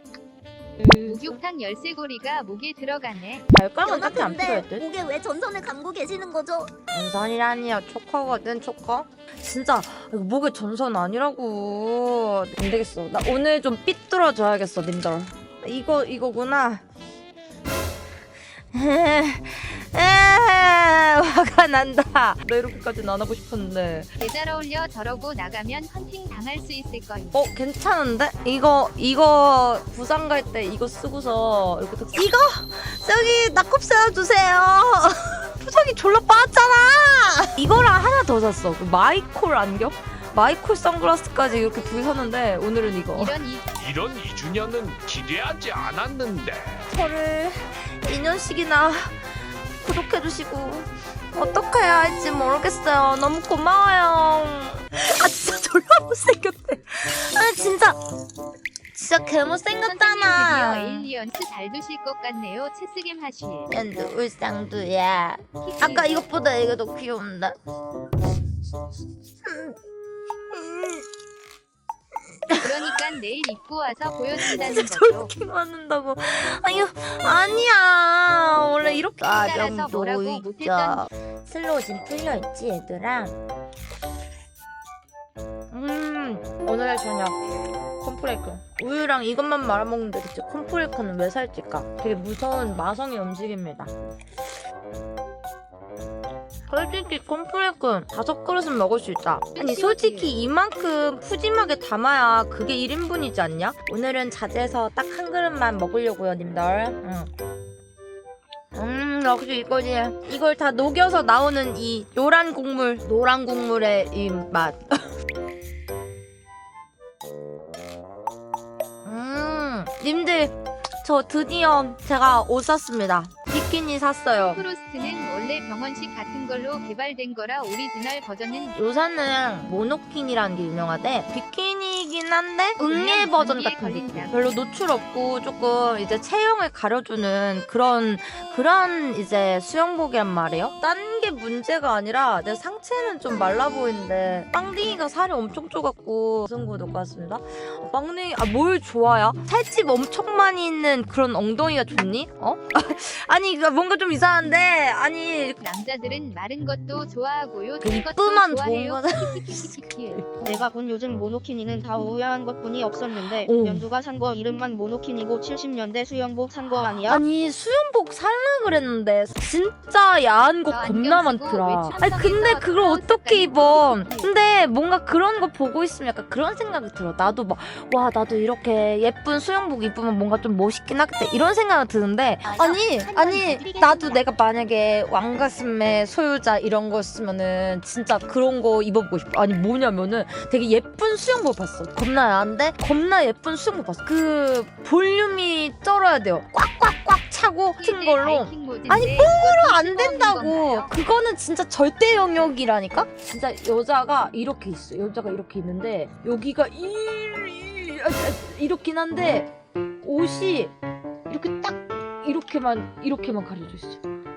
열쇠고리가 목에 들어가네. 발광은 딱히 안 필요할 근데 듯. 목에 왜 전선을 감고 계시는 거죠? 전선이라니요 초커거든 초커 진짜 이거 목에 전선 아니라고 안 되겠어 나 오늘 좀 삐뚤어져야겠어 님들 이거 이거구나 에, 화가 난다. 나 이렇게까지는 안 하고 싶었는데. 계절 어울려 저러고 나가면 헌팅 당할 수 있을 거임. 어 괜찮은데? 이거 이거 부산 갈 때 이거 쓰고서 이렇게 딱 이거? 저기 낙컵 세워 주세요. 표정이 졸라 빠졌잖아. 이거랑 하나 더 샀어. 그 마이콜 안경? 마이콜 선글라스까지 이렇게 두 개 샀는데 오늘은 이거. 이런 이 이런 2주년은 기대하지 않았는데. 저를 2년씩이나 구독해주시고 어떻게 해야 할지 모르겠어요. 너무 고마워요. 아 진짜 졸라 못생겼대. 아 진짜. 진짜 개 드디어 못생겼잖아. 에일리언스 잘 두실 것 같네요. 체스겜 하실. 연두 울상두야. 아까 이것보다 이게 더 귀여운데 그러니까 내일 입고 와서 보여준다는 거죠. 저렇게 맞는다고. 아유 아니야. 원래 이렇게. 따라서 뭐라고 있죠 못했던- 우 지금 풀려있지 얘들아? 음 오늘의 저녁. 콤프레이크. 우유랑 이것만 말아먹는데 대체 콤프레이크는 왜 살찔까? 되게 무서운 마성의 움직입니다. 솔직히 콤프레이크 다섯 그릇은 먹을 수 있다. 아니 솔직히 이만큼 푸짐하게 담아야 그게 1인분이지 않냐? 오늘은 자제해서 딱 한 그릇만 먹으려고요 님들. 응. 음 역시 이거지. 이걸 다 녹여서 나오는 이 노란 국물 노란 국물의 이 맛. 음 님들 저 드디어 제가 옷 샀습니다 비키니 샀어요 프로스트는 원래 병원식 같은 걸로 개발된 거라 오리지널 버전은 요새는 모노킨이라는 게 유명하대 비키니이긴 한데 응애 버전 같은 느낌. 별로 노출 없고 조금 이제 체형을 가려주는 그런 그런 이제 수영복이란 말이에요 딴 게 문제가 아니라 내 상체는 좀 말라 보이는데 빵댕이가 살이 엄청 쪄갖고 무슨 놓고 왔습니다 빵댕이 아뭘 좋아야 살집 엄청 많이 있는 그런 엉덩이가 좋니? 어? 아니 이거 뭔가 좀 이상한데 아니 남자들은 마른 것도 좋아하고요. 그 이쁘만 좋은. 거는 내가 본 요즘 모노키니는 다 우야한 것뿐이 없었는데 오. 연두가 산 거 이름만 모노키니고 70년대 수영복 산 거 아니야? 아니 수영복 살라 그랬는데 진짜 야한 거저 겁나 많더라. 왜 아니 근데 그걸 어떻게 입어? 근데 뭔가 그런 거 보고 있으면 약간 그런 생각이 들어. 나도 막 와 나도 이렇게 예쁜 수영복 입으면 뭔가 좀 멋있긴 하겠다 이런 생각이 드는데 아니 아니 나도 내가 만약에 왕가슴의 소유자 이런 거였으면은 진짜 그런 거 입어보고 싶어. 아니 뭐냐면은 되게 예쁜 수영복 봤어. 겁나 야한데 겁나 예쁜 수영복 봤어. 그 볼륨이 쩔어야 돼요. 꽉꽉꽉 차고 큰 걸로. 아니, 뽕으로 안 된다고. 그거는 진짜 절대 영역이라니까. 진짜 여자가 이렇게 있어. 여자가 이렇게 있는데 여기가 이, 이 아, 아, 이렇긴 한데 옷이 이렇게 딱 이렇게만 이렇게만 가려져 있어.